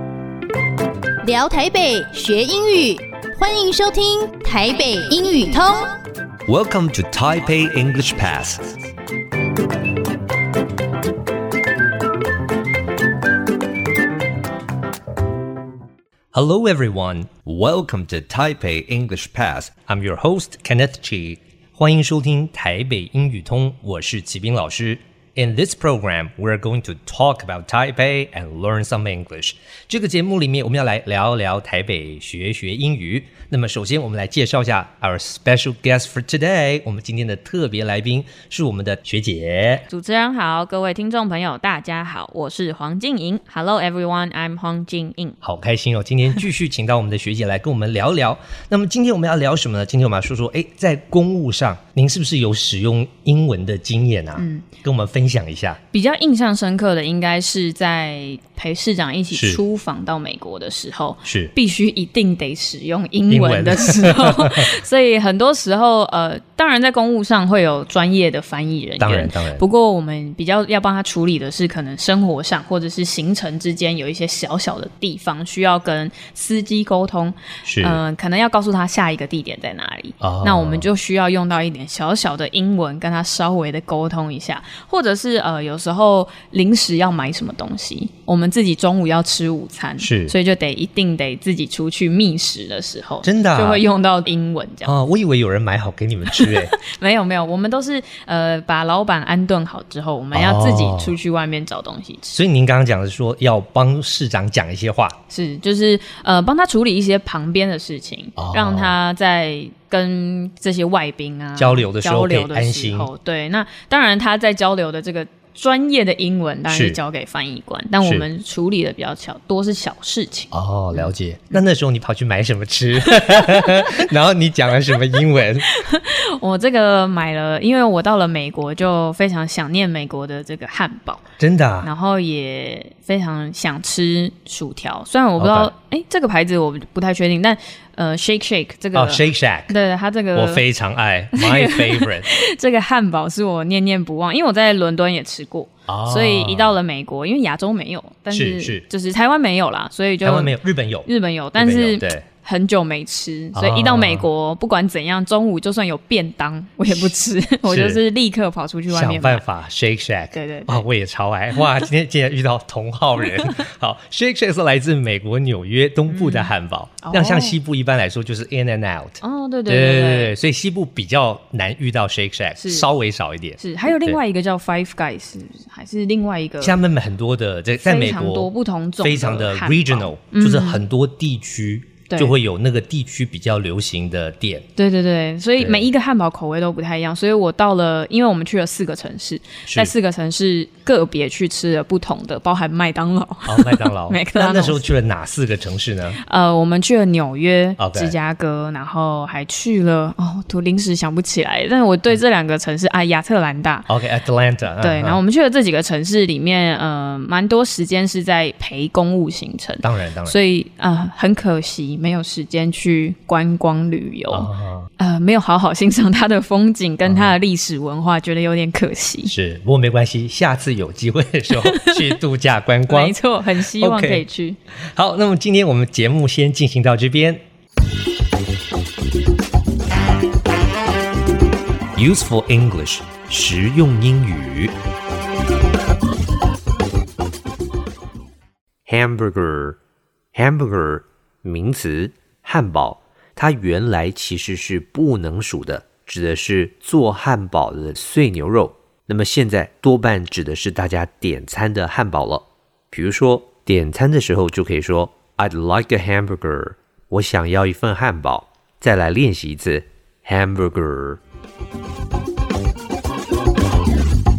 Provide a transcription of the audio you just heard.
聊台北学英语，欢迎收听《台北英语通》。 Welcome to Taipei English Pass. Hello, everyone. Welcome to Taipei English Pass. I'm your host, Kenneth Chi. 欢迎收听台北英语通，我是齐斌老师。In this program, we're going to talk about Taipei and learn some English. 这个节目里面，我们要来聊聊台北，学学英语。那么，首先我们来介绍一下 our special guest for today. 我们今天的特别来宾是我们的学姐。主持人好，各位听众朋友，大家好，我是黄静莹。Hello everyone, I'm 黄静莹。好开心哦！今天继续请到我们的学姐来跟我们聊聊。 那么今天我们要聊什么呢？今天我们要说说，哎，在公务上，您是不是有使用英文的经验啊？嗯，跟我们分享一下。比较印象深刻的，应该是在陪市长一起是出访到美国的时候，是必须一定得使用英英文文的时候， 所以很多时候，呃，当然在公务上会有专业的翻译人员，当然当然不过我们比较要帮他处理的是，可能生活上或者是行程之间有一些小小的地方需要跟司机沟通，是嗯、可能要告诉他下一个地点在哪里，哦那我们就需要用到一点小小的英文跟他稍微的沟通一下，或者是呃有时候临时要买什么东西，我们自己中午要吃午餐，是所以就得一定得自己出去觅食的时候，真的啊就会用到英文这样。啊、我以为有人买好给你们吃哎 诶。没有没有，我们都是呃把老板安顿好之后，我们要自己哦出去外面找东西吃，所以您刚刚讲的是说要帮市长讲一些话，是就是呃帮他处理一些旁边的事情，哦让他在。跟这些外宾啊交流的时候交流可以的安时心候对，那当然他在交流的这个专业的英文当然是是交给翻译官，但我是们处理的比较小，多是小事情。哦，了解。那那时候你跑去买什么吃？ 然后你讲了什么英文？我这个买了，因为我到了美国就非常想念美国的这个汉堡，真的、啊？然后也非常想吃薯条，虽然我不知道 OK，哎、这个牌子我不太确定，但呃，Shake Shake 这个，哦，Shake Shack，对它这个我非常爱，My favorite。这个汉堡是我念念不忘，因为我在伦敦也吃过，哦所以一到了美国，因为亚洲没有，但是是就是台湾没有啦，所以就台湾没有，日本有，日本有，但是对很久没吃，啊所以一到美国，不管怎样，中午就算有便当，我也不 吃，我就是立刻跑出去哦外想面办买。法 Shake Shack，对对对啊，我也超爱 哇！今天竟然遇到同号人，好，Shake Shack 是来自美国纽约东部的汉堡，嗯那、像哦西部一般来说就是 In and Out，、哦，对对对对对，所以西部比较难遇到 Shake Shack，是稍微少一点。是，还有另外一个叫 Five Guys，是不是还是另外一个像他们很多的在在美非常多国不同种，非常的 regional，、就是很多地区嗯对就会有那个地区比较流行的店。对对对，所以对每一个汉堡口味都不太一样。所以我到了，因为我们去了四个城市，是在四个城市个别去吃了不同的，包含麦当劳。哦，麦当 劳。那那 McDonald's 时候去了哪四个城市呢？呃，我们去了纽约、 OK 芝加哥，然后还去了哦，我突临时想不起来，但是我对这两个城市啊，亚特兰大。 OK，Atlanta、对，嗯然后我们去了这几个城市里面，呃，蛮多时间是在陪公务行程，当然当然，所以啊、呃很可惜没有时间去观光旅游。啊呃，没有好好欣赏它的风景哦跟它的历史文化，觉得有点可惜。是，不过没关系，下次有机会的时候去度假观光没。错，很希望 OK 可以去。好，那么今天我们节目先进行到这边。Useful English，实用英语。Hamburger，hamburger 名词，汉堡。它原来其实是不能数的，指的是做汉堡的碎牛肉。那么现在多半指的是大家点餐的汉堡了。比如说点餐的时候就可以说 I'd like a hamburger，我想要一份汉堡。再来练习一次 hamburger。